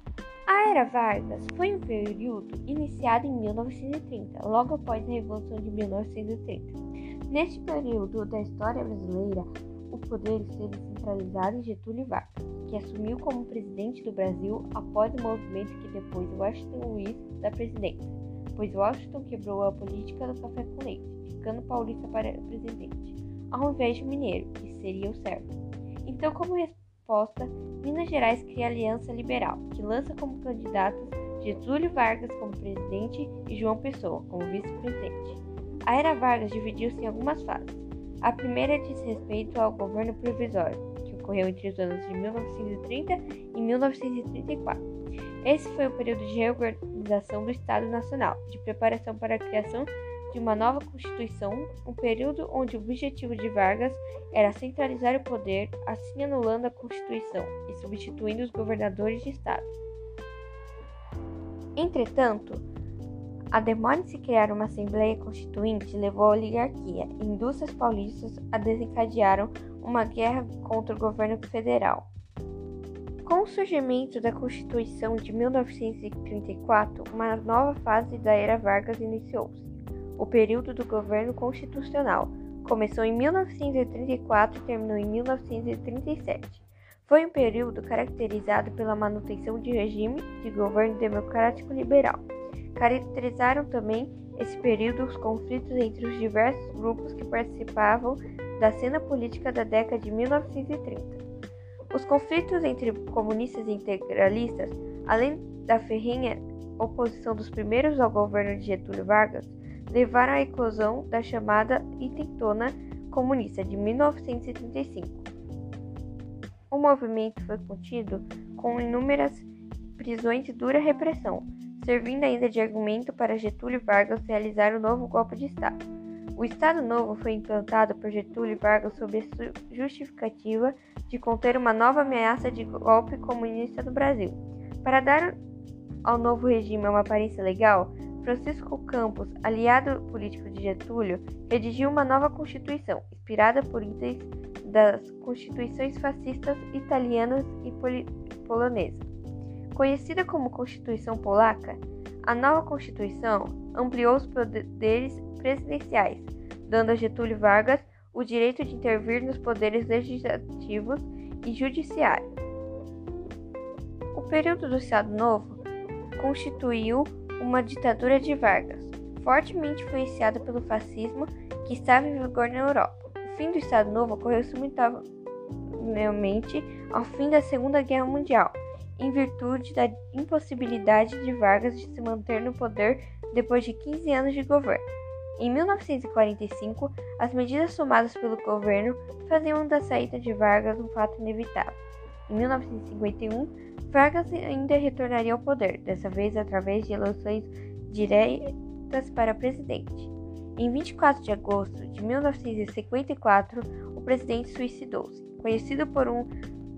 A Era Vargas foi um período iniciado em 1930, logo após a Revolução de 1930. Neste período da história brasileira, o poder esteve centralizado em Getúlio Vargas, que assumiu como presidente do Brasil após o movimento que depois Washington Luiz da presidência, pois Washington quebrou a política do café com leite, ficando paulista para presidente, ao invés de mineiro, que seria o certo. Então, como resposta, Minas Gerais cria a Aliança Liberal, que lança como candidatos Getúlio Vargas como presidente e João Pessoa como vice-presidente. A era Vargas dividiu-se em algumas fases. A primeira diz respeito ao governo provisório, que ocorreu entre os anos de 1930 e 1934. Esse foi o período de reorganização do Estado Nacional, de preparação para a criação de uma nova Constituição, um período onde o objetivo de Vargas era centralizar o poder, assim anulando a Constituição e substituindo os governadores de Estado. Entretanto, a demora em se criar uma Assembleia Constituinte levou a oligarquia e indústrias paulistas a desencadearam uma guerra contra o governo federal. Com o surgimento da Constituição de 1934, uma nova fase da era Vargas iniciou-se. O período do governo constitucional começou em 1934 e terminou em 1937. Foi um período caracterizado pela manutenção de regime de governo democrático liberal Caracterizaram também esse período os conflitos entre os diversos grupos que participavam da cena política da década de 1930. Os conflitos entre comunistas e integralistas, além da ferrenha oposição dos primeiros ao governo de Getúlio Vargas, levaram à eclosão da chamada Intentona Comunista de 1935. O movimento foi contido com inúmeras prisões e dura repressão, servindo ainda de argumento para Getúlio Vargas realizar o novo golpe de Estado. O Estado Novo foi implantado por Getúlio Vargas sob a justificativa de conter uma nova ameaça de golpe comunista no Brasil. Para dar ao novo regime uma aparência legal, Francisco Campos, aliado político de Getúlio, redigiu uma nova Constituição, inspirada por itens das constituições fascistas italianas e polonesas. Conhecida como Constituição Polaca, a nova Constituição ampliou os poderes presidenciais, dando a Getúlio Vargas o direito de intervir nos poderes legislativos e judiciários. O período do Estado Novo constituiu uma ditadura de Vargas, fortemente influenciada pelo fascismo que estava em vigor na Europa. O fim do Estado Novo ocorreu simultaneamente ao fim da Segunda Guerra Mundial em virtude da impossibilidade de Vargas de se manter no poder depois de 15 anos de governo. Em 1945, as medidas tomadas pelo governo faziam da saída de Vargas um fato inevitável. Em 1951, Vargas ainda retornaria ao poder, dessa vez através de eleições diretas para presidente. Em 24 de agosto de 1954, o presidente suicidou-se, conhecido por um